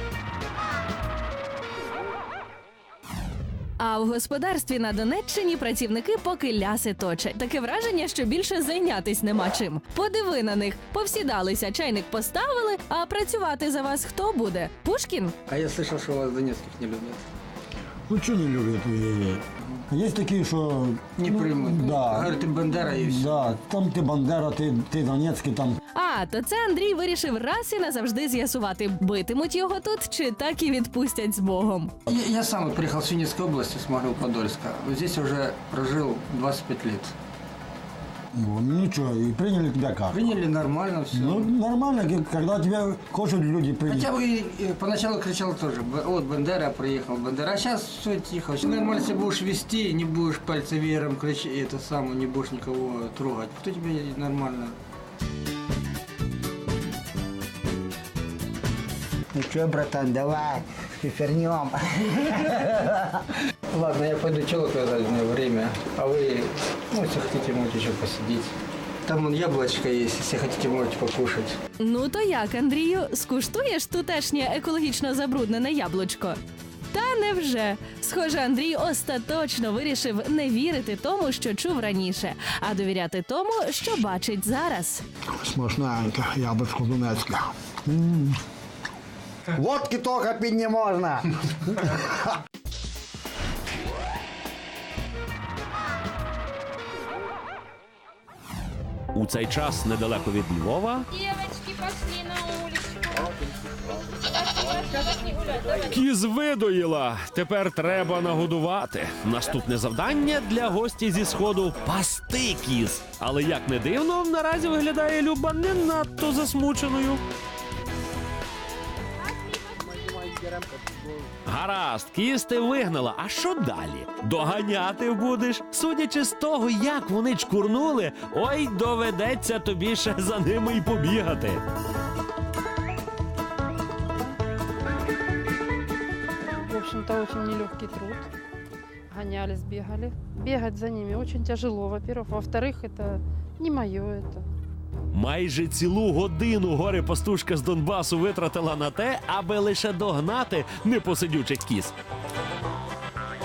А в господарстві на Донеччині працівники поки ляси точать. Таке враження, що більше зайнятись нема чим. Подиви на них, повсідалися, чайник поставили, а працювати за вас хто буде? Пушкін? А я слышал, что вас Донецких не любят. Ну, что не любят? э, Є такі, що Не ну, приймуть. Да, Говорите, Бандера і все. да, там ти Бандера, ти, ти Донецький, там А, то це Андрій вирішив раз і назавжди з'ясувати, битимуть його тут чи так і відпустять з Богом. Я, я сам вот приехал с Винницкой области, с Могил-Подольска. Вот здесь уже 25 лет. Ну, ничего, и приняли тебя как? Приняли нормально все. Ну, нормально, когда тебя хочут люди принять. Хотя бы и- и поначалу кричал тоже, «Б- вот Бандера приехал, Бандера, а сейчас все тихо. Если нормально себя будешь вести, не будешь пальцы веером кричать, это самое, не будешь никого трогать. Кто тебе нормально? Ну что, братан, давай, фифернем. Ладно, я пойду телок когда меня время, а вы, ну, если хотите, можете еще посидеть. Там вон яблочко есть, если хотите, можете покушать. Ну то як, Андрію, скуштуєш тутешнє екологічно забруднене яблучко? Та невже. Схоже, Андрій остаточно вирішив не вірити тому, що чув раніше, а довіряти тому, що бачить зараз. Смачненько, яблочко Донецьке. Водки только пить не можно. У цей час недалеко від Львова Дівочки пошли на. Кіз видоїла. Тепер треба нагодувати. Наступне завдання для гості зі сходу пасти кіз. Але як не дивно, наразі виглядає Люба не надто засмученою. Гаразд, кісти вигнала. А що далі? Доганяти будеш? Судячи з того, як вони чкурнули, ой, доведеться тобі ще за ними й побігати. В общем-то, очень нелегкий труд. Ганялись бігали. Бегать за ними очень тяжело, во-первых. Во-вторых, это не моє. это. Майже цілу годину горе пастушка з Донбасу витратила на те, аби лише догнати непосидючих кіз.